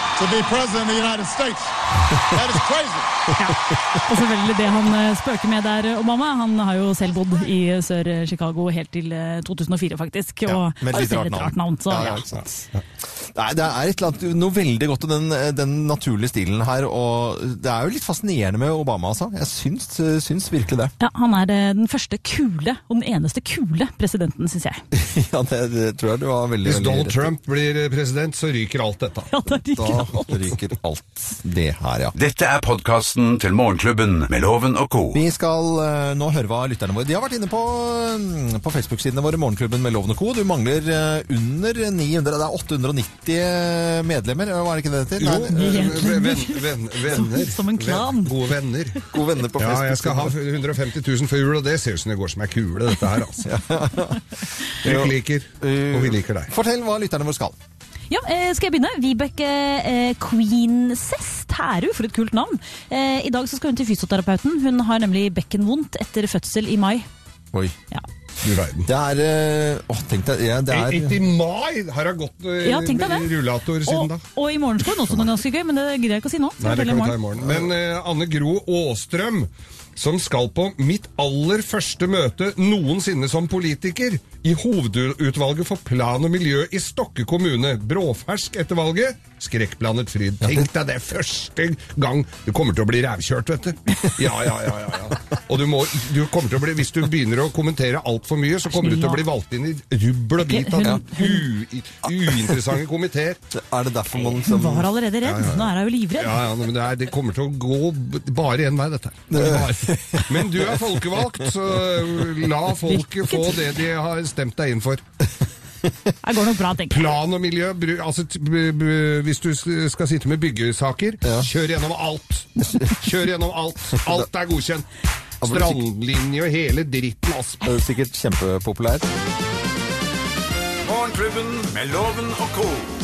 to be president of the United States? That is crazy. Og selvfølgelig det han eh, spøker med der, Obama. Han har jo selv bodd i Sør-Chicago helt til eh, 2004, faktisk. Og med et litt rart navn. Så, Ja, ja. Nei, det er et eller annet, noe veldig godt i den, den naturlige stilen her, og det er jo litt fascinerende med Obama, altså. Jeg syns, syns virkelig det. Ja, han er eh, den første kule, og den eneste kule presidenten, syns jeg. ja, det, det tror jeg du var veldig Hvis Donald veldig. Trump blir president, så ryker alt dette. Ja, det ryker Da alt. ryker alt det her, ja. Dette er podkasten til Morgenklubben med Loven og co. Vi skal uh, nå høre hva lytterne våre De har vært inne på, mm, på Facebook-sidene våre, Morgenklubben med Loven og Co. Du mangler uh, under 900, det er 890 medlemmer, hva er det ikke det det Jo, heter? Nei, det- venn, venn, venn, venner. Som en klan. Venn- Gode venner. Gode venner på Ja, jeg skal ha 150 000 før jul, og det ser ut som det går som ei kule, dette her, altså. Dere liker, og vi liker deg. Fortell hva lytterne våre skal. Ja, eh, skal jeg begynne? Vibeke eh, Queencess Tæru, for et kult navn. Eh, I dag så skal hun til fysioterapeuten. Hun har nemlig bekkenvondt etter fødsel i mai. Oi. Ja. Du verden. Det er eh, Åh, tenk deg ja, det er, Ikke i mai! Har hun gått eh, Ja, tenk deg det. rullator siden Og, da? og i morgen skal hun også noe ganske gøy, men det gidder jeg ikke å si nå. Nei, det kan vi ta i morgen. Men uh, Anne Gro Åstrøm som skal på mitt aller første møte noensinne som politiker i hovedutvalget for plan og miljø i Stokke kommune. Bråfersk etter valget. Skrekkblandet fryd. Tenk deg det første gang Du kommer til å bli rævkjørt, vet du. Ja, ja, ja. ja, ja. Og du må, du kommer til å bli, hvis du begynner å kommentere altfor mye, så kommer du til å bli valgt inn i rubbel og bit av u, uinteressante komiteer. Er det derfor man Hun liksom var allerede redd. Ja, ja, ja. Nå er hun jo livredd. Ja, ja, men det, er, det kommer til å gå bare én vei, dette her. Men du er folkevalgt, så la folket få det de har stemt deg inn for. Det går nok bra, tenker jeg. Plan og miljø, bru- altså, t- b- b- hvis du skal sitte med byggesaker, kjør gjennom alt. Kjør gjennom alt. Alt er godkjent. Strandlinje og hele dritten, altså. Det er sikkert kjempepopulært. Morgenklubben med Loven og co.